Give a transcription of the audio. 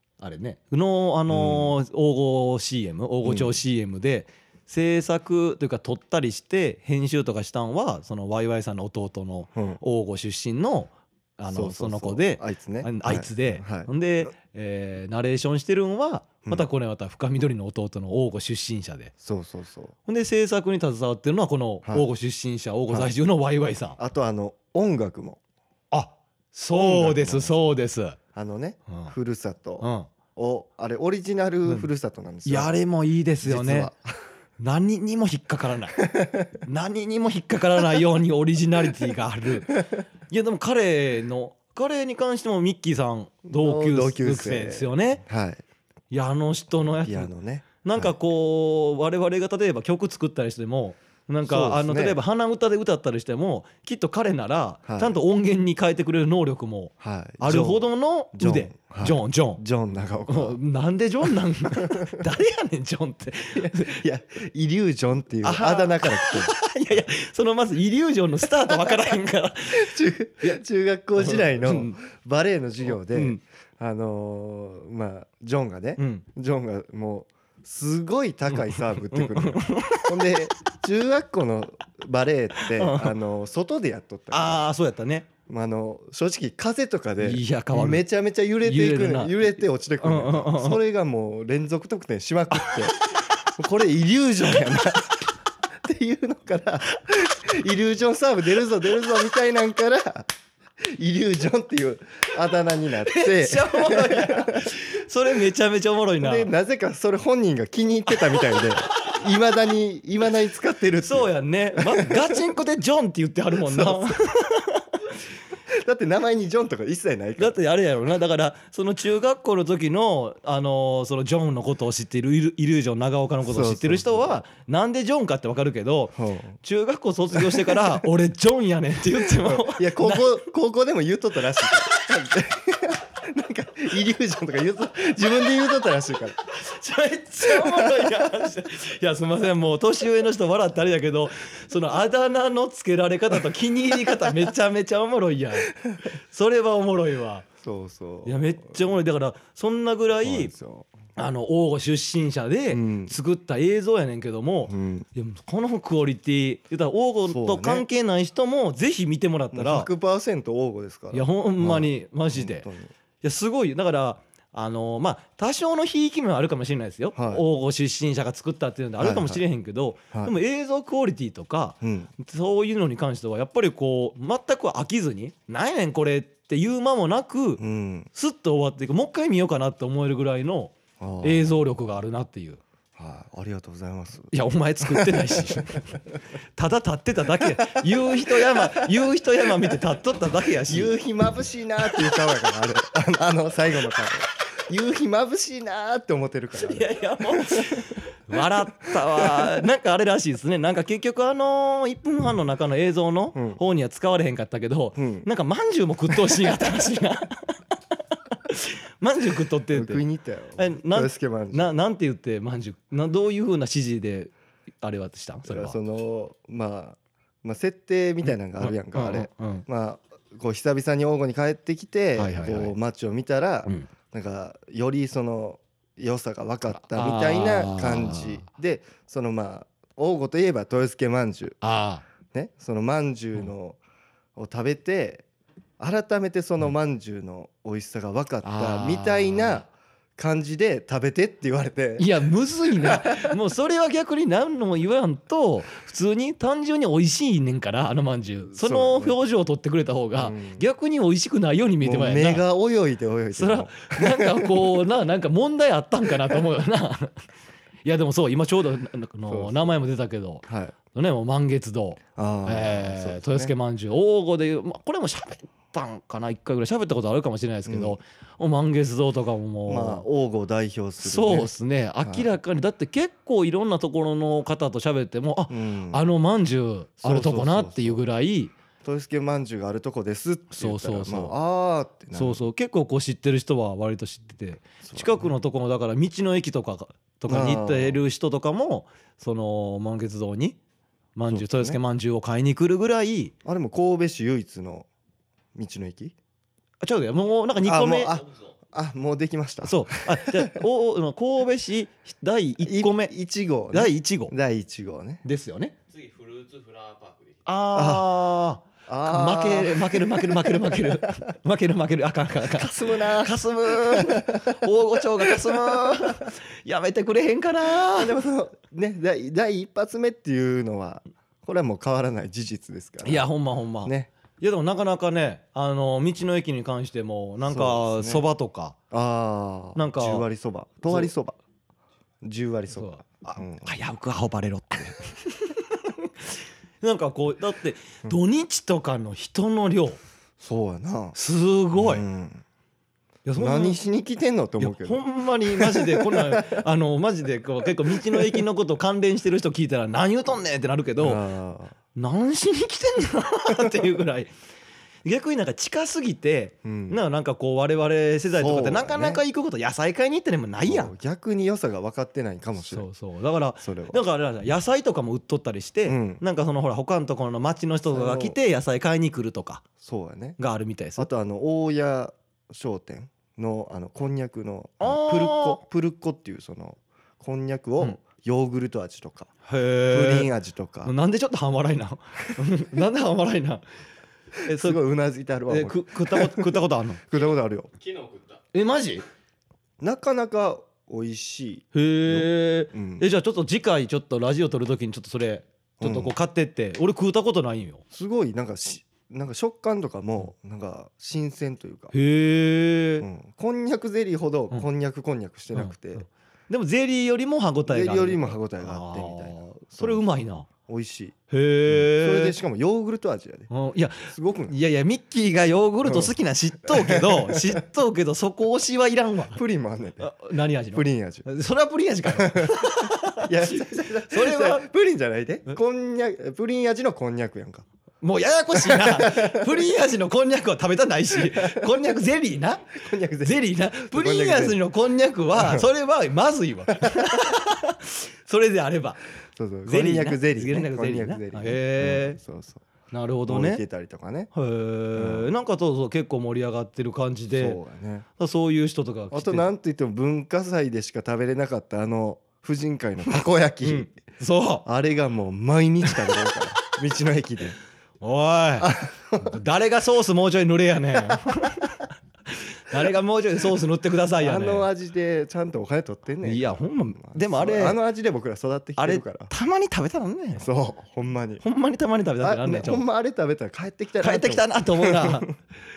あれねのあのー黄金 CM 黄金町 CM で制作というか撮ったりして編集とかしたんはそのワイワイさんの弟のうん黄金出身のあうのうそうの子であいつねああいつで、はいほんで、えーナレーションしてるんはうんまたこれまた深緑の弟の黄金出身者でそうそうそうほんで制作に携わってるのはこのはい黄金出身者黄金在住のワイワイさん、あとあの音楽もあそうですそうです、うんあのねふるさうとん、をあれオリジナルふるさとなんですいよ、やあれもいいですよ実ねは何にも引っかからない 何にも引っかからないようにオリジナリティがあるいやでも彼の彼に関してもミッキーさん同級同級生生ですよねはいいやあの人のやつピアノねなんかこう我々が例えば曲作ったりしてもなんそうでかすあのね例えば鼻歌で歌ったりしてもきっと彼ならはいちゃんと音源に変えてくれる能力もはいあるほどのジョン腕はいジョンジョンジョン長岡もうなんでジョン なん誰やねんジョンっていやイリュージョンっていうあはあだ名から来てるいやいやそのまずイリュージョンのスタートわからへんから 中中学校時代のバレエの授業で、うんあのーまあジョンがね、うんジョンがもうすごい高いサーブ打ってくるのよ、 ほんで中学校のバレエって、うんあの外でやっとったからああそうやったねまあ、あの正直風とかでいや変わるめちゃめちゃ揺れていく揺れるのな揺れて落ちてくるのよ、うんうんうんうんそれがもう連続得点しまくってこれイリュージョンやなっていうのからイリュージョンサーブ出るぞ出るぞみたいなんからイリュージョンっていうあだ名になっめてっちゃおもろいな それめちゃめちゃおもろいなでなぜかそれ本人が気に入ってたみたい でいまだにいまだに使ってるっていうそうやんね、ま、ガチンコでジョンって言ってはるもんなだって名前にジョンとか一切ないかだらってあれやろなだからその中学校の時のあのーそのジョンのことを知っているイルイリュージョン長岡のことを知ってる人はなんでジョンかってわかるけどほう中学校卒業してから「俺ジョンやねん」って言ってもいや高校高校でも言うとったらしい なんかイリュージョンとか言うと自分で言うとったらしいからめっちゃおもろい話いやすみませんもう年上の人笑ってあれやけどそのあだ名の付けられ方と気に入り方めちゃめちゃおもろいやんそれはおもろいわそうそういやめっちゃおもろいだからそんなぐそらうなんいですよあの王吾出身者でうん作った映像やねんけども、うんいやこのクオリティ言ったら王吾そうだとね関係ない人もぜひ見てもらったら、 100%応募ですからいやほんまにマジで本当にいやすごいよだからあのまあ多少のひいき目はあるかもしれないですよ、はい王吾出身者が作ったっていうのであるかもしれへんけど、はいはいでも映像クオリティとか、うんそういうのに関してはやっぱりこう全く飽きずに「なんやねんこれ」っていう間もなくうんスッと終わっていくもう一回見ようかなって思えるぐらいのあー映像力があるなっていう。はいありがとうございますいやお前作ってないしただ立ってただけ夕日と山夕日と山見て立っとっただけやし夕日眩しいなーっていう顔やからあれあのあの最後の顔夕日眩しいなーって思ってるからあれいやいやもう笑ったわなんかあれらしいですねなんか結局あの1分半の中の映像のうん方には使われへんかったけど、うんなんかまんじゅうも食っとうシーンがあったらしいなまんじゅう食っとってって食いに行ったよえなん豊助まんじゅうななんて言ってまんじゅうなどういうふうな指示であれはしたんそれはそのまあまあ設定みたいなのがあるやんかあれうんうんまあこう久々に王吾に帰ってきてはいはいはいこう街を見たらうんうんなんかよりその良さが分かったみたいな感じでそのまあ王吾といえば豊助まんじゅあうねそのまんじゅうのを食べて改めてそのまんじゅうの美味しさが分かっあたーみたいな感じで食べてって言われてあいやむずいな もうそれは逆に何のも言わんと普通に単純に美味しいねんからあのまんじゅうそそのうだね表情を取ってくれた方が、うん逆に美味しくないように見えてもまうい目なが泳いで泳いでそもらうなんかこうななんか問題あったんかなと思うよな いやでもそう今ちょうどなあそうそうの名前も出たけどはいねもう満月堂、ああ、えーそうですね豊助まんじゅう王吾で、まあ、これも喋ったんかな1回ぐらい喋ったことあるかもしれないですけうんど、もう満月堂とかももう、まあ王吾を代表する、そうね、ですねい明らかにだって結構いろんなところの方と喋ってもあ、うん、あのまんじゅうあるとそうそうそうこなそうっていうぐらい豊助まんじゅうがあるとこですって言ったらそうそうそうまあ、あーってなるそうそう結構こう知ってる人は割と知っててそう近くのところだから道の駅とかがとかに行っている人とかもその満月堂にまんじゅうそう豊ですね助まんじゅうを買いに来るぐらいあれも神戸市唯一の道の駅あちょうどもうなんか2個目あもうあもうできましたそうあじゃあおお神戸市第1個目1号、ね、第1号第一号ねですよね次フルーツフラワーパークであああ負ーける負ける負ける負ける負ける負ける負けるあかんあかんあかんかすむなかすむ大御町がかすむやめてくれへんかなでもそのね第第一発目っていうのはこれはもう変わらない事実ですからいやほんまほんま、ねいやでもなかなかねあの道の駅に関してもなんそうかですねそばとかああなんか10割そば十割そば10割そばあうん危うくアホバレロって なんかこうだって土日とかの人の量そうやなすごい,、ういんやそんな何しに来てんのっていや思うけどほんまにマジでこんなん あのマジでこう結構道の駅のこと関連してる人聞いたら何言うとんねんってなるけあどー何しに来てんのっていうぐらい逆になんか近すぎてうんななんかこう我々世代とかっそうだてねなかなか行くこと野菜買いに行ってでもないやそうん逆に良さが分かってないかもしれそないうそうだからそれはなんかあれなんだ野菜とかも売っとったりして、うんなんかそのほら他のところの町の人とかが来て野菜買いに来るとかそうやねがあるみたいですあとあの大谷商店のあのこんにゃくのあのあープルコプルコっていうそのこんにゃくうをんヨーグルト味とかプリへン味とかなんでちょっと半笑いな なんで半笑 いなえそすれごいうなずいてあるわえ俺食 く食ったこと食ったことあるのったことあるよ昨日食ったえマジへなかなか美味しえい、うん、えじゃあちょっと次回ちょっとラジオ撮るときにちょっとそれちょっとこう買ってって、俺食うたことないんよすごいなんかしなんか食感とかもなんか新鮮というか、へえ、うん、こんにゃくゼリーほどうんこんにゃくこんにゃくしてなくて、うんうんでもゼリーよりも歯ごたえがあるゼリーよりも歯応えがあってみたいなあーそれうまいな美味しい、へそれえ、でしかもヨーグルト味やでうん、いやすごくないいやいやミッキーがヨーグルト好きなん知っとうけど、知っとうけどそこ推しはいらんわプリンもあんねんであ何味のプリン味それはプリン味かよいや、それはプリンじゃないでえ。こんにゃく、プリン味のこんにゃくやんか。もうややこしいな プリン味のこんにゃくは食べたないしこんにゃくゼリーなこんにゃくゼリーゼリーなプリン味のこんにゃくはそれはまず いわそれであればそうそう。ゼこんリーになゃくゼリーね。こんにゃくゼリーなこんにゃくゼへえうんそうそなるう。ほ置いてたりとかね。へえなんかそうそう結構盛り上がってる感じそうでやね。そういう人とかが来てあとなんといっても文化祭でしか食べれなかったあの婦人会のたこ焼うきん。そうあれがもう毎日食べれるから。道の駅 で。おい誰がソースもうちょい塗れやね ん誰がもうちょいソース塗ってくださいやあねのん味でちゃんとお金取ってんねん。いやほんまでもあれそうあの味で僕ら育ってきあてれるから。たまに食べたらねそう、ほんまに。ほんまにたまに食べたくあなるねんちょほんまあれ食べたら帰ってきたな帰ってきたなと思うな